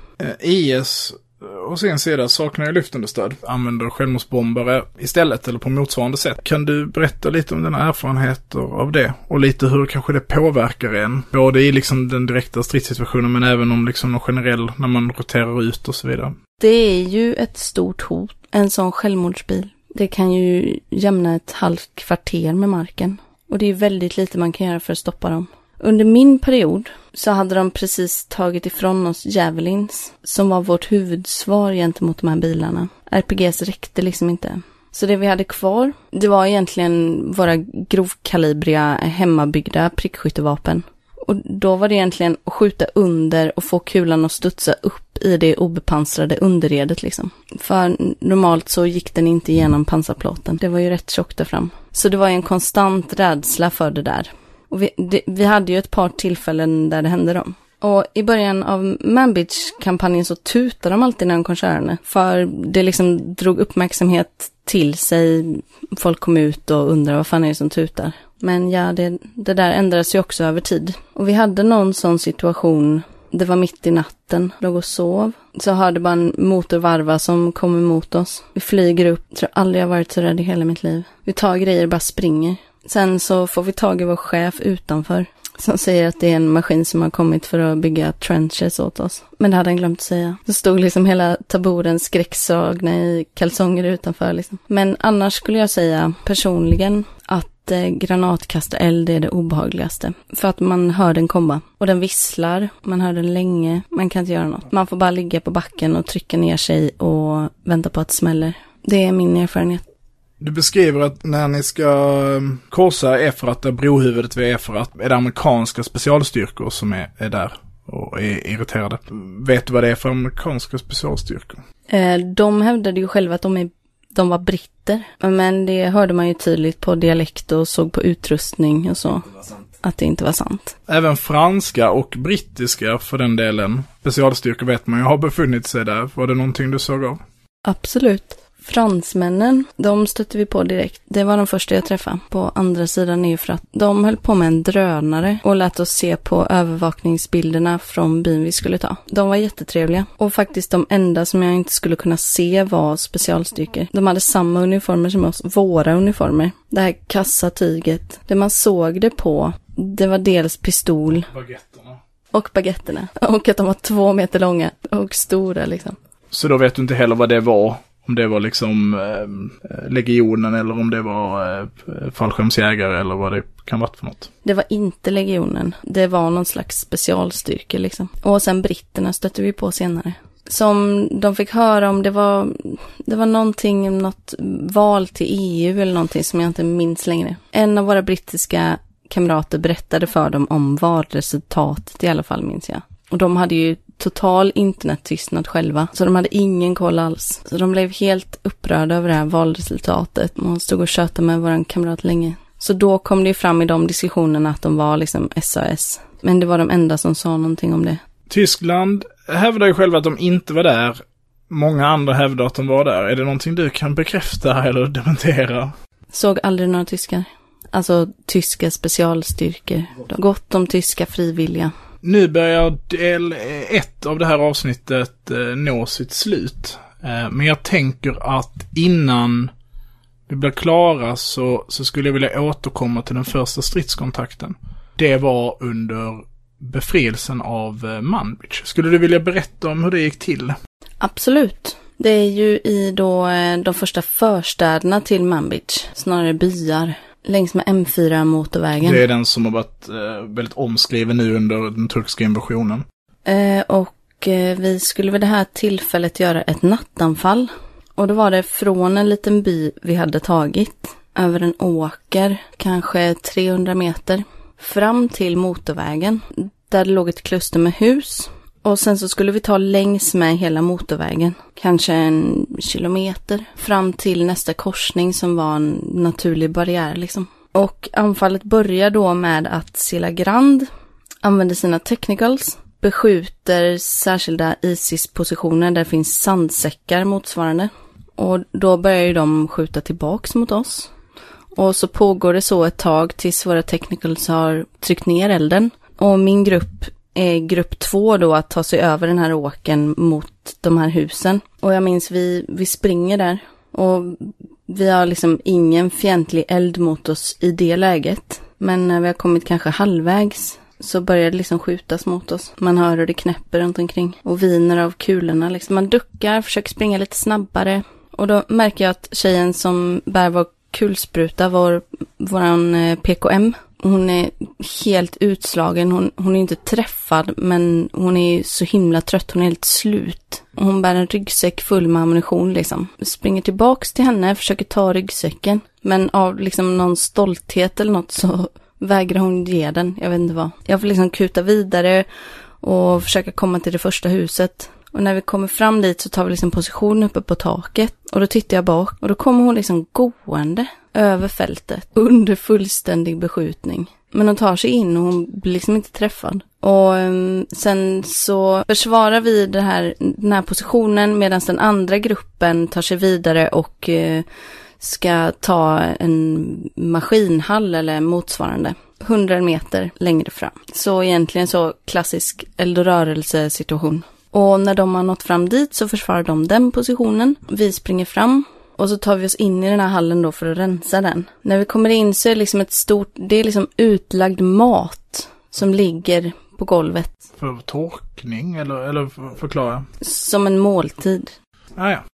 Eh, IS Eh, och sin sida saknar ju lyftunderstöd, Använder självmordsbombare istället eller på motsvarande sätt. Kan du berätta lite om dina erfarenheter av det? Och lite hur kanske det påverkar en? Både i liksom den direkta stridssituationen men även om liksom någon generell, när man roterar ut och så vidare. Det är ju ett stort hot, en sån självmordsbil. Det kan ju jämna ett halvt kvarter med marken. Och det är väldigt lite man kan göra för att stoppa dem. Under min period så hade de precis tagit ifrån oss Javelins, som var vårt huvudsvar gentemot de här bilarna. RPGs räckte liksom inte. Så det vi hade kvar, det var egentligen våra grovkalibriga hemmabyggda prickskyttevapen. Och då var det egentligen att skjuta under och få kulan att studsa upp i det obepansrade underredet liksom. För normalt så gick den inte igenom pansarplåten. Det var ju rätt tjockt där fram. Så det var ju en konstant rädsla för det där. Och vi, det, vi hade ju ett par tillfällen där det hände dem. Och i början av Manbitch-kampanjen så tutade de alltid när de kom körande. För det liksom drog uppmärksamhet till sig. Folk kom ut och undrade vad fan är det som tutar. Men ja, det, det där ändras ju också över tid. Och vi hade någon sån situation, det var mitt i natten, låg och sov. Så hörde bara en motorvarva som kom emot oss. Vi flyger upp, tror aldrig jag varit så rädd i hela mitt liv. Vi tar grejer och bara springer. Sen så får vi tag i vår chef utanför. Som säger att det är en maskin som har kommit för att bygga trenches åt oss. Men det hade han glömt säga. Det stod liksom hela taburen skräcksagna i kalsonger utanför liksom. Men annars skulle jag säga personligen att eh, granatkastareld är det obehagligaste. För att man hör den komma. Och den visslar, man hör den länge, man kan inte göra något. Man får bara ligga på backen och trycka ner sig och vänta på att det smäller. Det är min erfarenhet. Du beskriver att när ni ska um, korsa Efrat, där brohuvudet vid Efrat, är det amerikanska specialstyrkor som är, är där och är irriterade. Vet du vad det är för amerikanska specialstyrkor? Eh, de hävdade ju själva att de, är, de var britter. Men det hörde man ju tydligt på dialekt och såg på utrustning och så. Att det inte var sant. Även franska och brittiska för den delen. Specialstyrkor vet man ju har befunnit sig där. Var det någonting du såg av? Absolut. Fransmännen, de stötte vi på direkt. Det var de första jag träffade på andra sidan Eufrat. De höll på med en drönare och lät oss se på övervakningsbilderna från byn vi skulle ta. De var jättetrevliga och faktiskt de enda som jag inte skulle kunna se var specialstyrkor. De hade samma uniformer som oss, våra uniformer. Det här kassa tyget. Det man såg det på, det var dels pistol. Baguetterna. Och baguetterna. Och att de var två meter långa och stora liksom. Så då vet du inte heller vad det var om det var liksom eh, legionen eller om det var eh, fallskärmsjägare eller vad det kan vara för något. Det var inte legionen. Det var någon slags specialstyrka liksom. Och sen britterna stötte vi på senare. Som de fick höra om, det var, det var någonting, något val till EU eller någonting som jag inte minns längre. En av våra brittiska kamrater berättade för dem om valresultatet i alla fall minns jag. Och de hade ju total internettystnad själva, så de hade ingen koll alls. Så de blev helt upprörda över det här valresultatet. Man stod och tjötade med vår kamrat länge. Så då kom det ju fram i de diskussionerna att de var liksom SAS. Men det var de enda som sa någonting om det. Tyskland hävdar ju själva att de inte var där. Många andra hävdar att de var där. Är det någonting du kan bekräfta eller dementera? Såg aldrig några tyskar. Alltså tyska specialstyrkor. Gott om tyska frivilliga. Nu börjar del ett av det här avsnittet eh, nå sitt slut. Eh, men jag tänker att innan vi blir klara så, så skulle jag vilja återkomma till den första stridskontakten. Det var under befrielsen av eh, Manbridge. Skulle du vilja berätta om hur det gick till? Absolut. Det är ju i då de första förstäderna till Manbridge, snarare byar längs med M4-motorvägen. Det är den som har varit eh, väldigt omskriven nu under den turkiska invasionen. Eh, och eh, vi skulle vid det här tillfället göra ett nattanfall. Och då var det från en liten by vi hade tagit, över en åker, kanske 300 meter, fram till motorvägen. Där det låg ett kluster med hus. Och sen så skulle vi ta längs med hela motorvägen, kanske en kilometer, fram till nästa korsning som var en naturlig barriär liksom. Och anfallet börjar då med att Silla Grand använder sina technicals, beskjuter särskilda Isis-positioner där det finns sandsäckar motsvarande. Och då börjar ju de skjuta tillbaks mot oss. Och så pågår det så ett tag tills våra technicals har tryckt ner elden. Och min grupp eh, grupp två då att ta sig över den här åken mot de här husen. Och jag minns vi, vi springer där och vi har liksom ingen fientlig eld mot oss i det läget. Men när vi har kommit kanske halvvägs så börjar det liksom skjutas mot oss. Man hör hur det knäpper runt omkring och viner av kulorna liksom. Man duckar, försöker springa lite snabbare. Och då märker jag att tjejen som bär vår kulspruta, vår, våran eh, PKM, hon är helt utslagen. Hon, hon är inte träffad, men hon är så himla trött. Hon är helt slut. Hon bär en ryggsäck full med ammunition liksom. Springer tillbaks till henne, försöker ta ryggsäcken. Men av liksom någon stolthet eller något så vägrar hon ge den, jag vet inte vad. Jag får liksom kuta vidare och försöka komma till det första huset. Och när vi kommer fram dit så tar vi liksom position uppe på taket. Och då tittar jag bak och då kommer hon liksom gående över fältet under fullständig beskjutning. Men hon tar sig in och hon blir liksom inte träffad. Och ehm, sen så försvarar vi det här, den här positionen medan den andra gruppen tar sig vidare och eh, ska ta en maskinhall eller motsvarande. 100 meter längre fram. Så egentligen så klassisk eldrörelsesituation. Och när de har nått fram dit så försvarar de den positionen. Vi springer fram och så tar vi oss in i den här hallen då för att rensa den. När vi kommer in så är det liksom ett stort, det är liksom utlagd mat som ligger på golvet. För torkning eller, eller för, förklara? Som en måltid. Ah, ja.